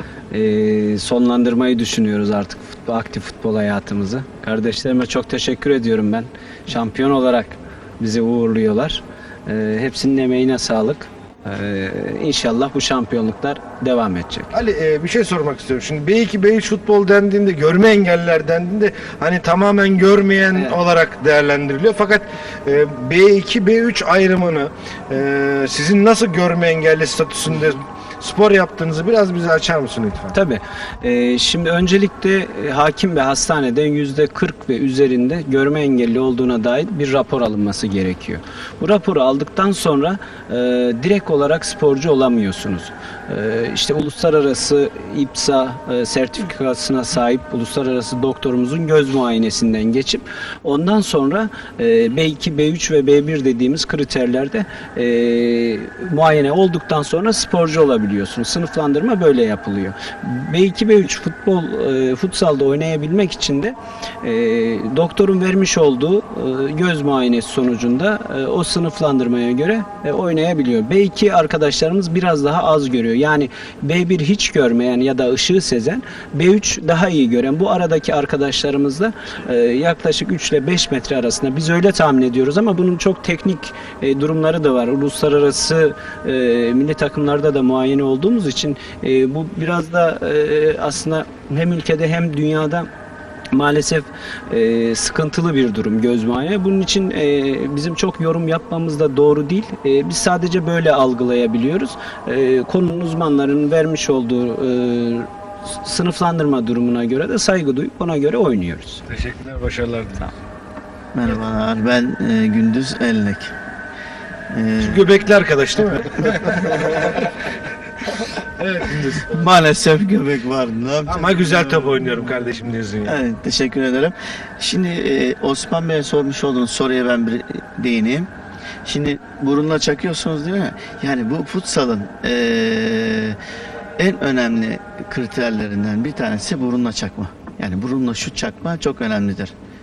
e, sonlandırmayı düşünüyoruz artık futbol, aktif futbol hayatımızı. Kardeşlerime çok teşekkür ediyorum ben. Şampiyon olarak bizi uğurluyorlar. E, hepsinin emeğine sağlık. E, inşallah bu şampiyonluklar devam edecek. Ali e, bir şey sormak istiyorum. Şimdi B2 B3 futbol dendiğinde görme engelliler dendiğinde hani tamamen görmeyen Evet. olarak değerlendiriliyor. Fakat e, B2 B3 ayrımını e, sizin nasıl görme engelli statüsünde spor yaptığınızı biraz bize açar mısın lütfen? Tabii. Ee, şimdi öncelikle e, hakim ve hastaneden yüzde 40 ve üzerinde görme engelli olduğuna dair bir rapor alınması gerekiyor. Bu raporu aldıktan sonra e, direkt olarak sporcu olamıyorsunuz. E, işte uluslararası İPSA e, sertifikasına sahip uluslararası doktorumuzun göz muayenesinden geçip ondan sonra e, B2, B3 ve B1 dediğimiz kriterlerde e, muayene olduktan sonra sporcu olabiliyorsunuz. Sınıflandırma böyle yapılıyor. B2, B3 futbol, e, futsalda oynayabilmek için de e, doktorun vermiş olduğu e, göz muayenesi sonucunda e, o sınıflandırmaya göre e, oynayabiliyor. B2 arkadaşlarımız biraz daha az görüyor. Yani B1 hiç görmeyen ya da ışığı sezen, B3 daha iyi gören. Bu aradaki arkadaşlarımız da e, yaklaşık 3 ile 5 metre arasında. Biz öyle tahmin ediyoruz ama bunun çok teknik e, durumları da var. Uluslararası e, milli takımlarda da muayene olduğumuz için e, bu biraz da e, aslında hem ülkede hem dünyada maalesef e, sıkıntılı bir durum göz muayene. Bunun için e, bizim çok yorum yapmamız da doğru değil. E, biz sadece böyle algılayabiliyoruz. E, konunun uzmanların vermiş olduğu e, sınıflandırma durumuna göre de saygı duyup ona göre oynuyoruz. Teşekkürler, başarılar dilerim. Merhabalar ben e, Gündüz Elnek. E, Göbekli arkadaş değil mi? evet Gündüz. maalesef göbek var. Ne yapacağız? Ama güzel top oynuyorum kardeşim diyorsun ya. Evet, teşekkür ederim. Şimdi e, Osman Bey'e sormuş olduğunuz soruya ben bir değineyim. Şimdi burunla çakıyorsunuz değil mi? Yani bu futsalın e, en önemli kriterlerinden bir tanesi burunla çakma. Yani burunla şut çakma çok önemlidir.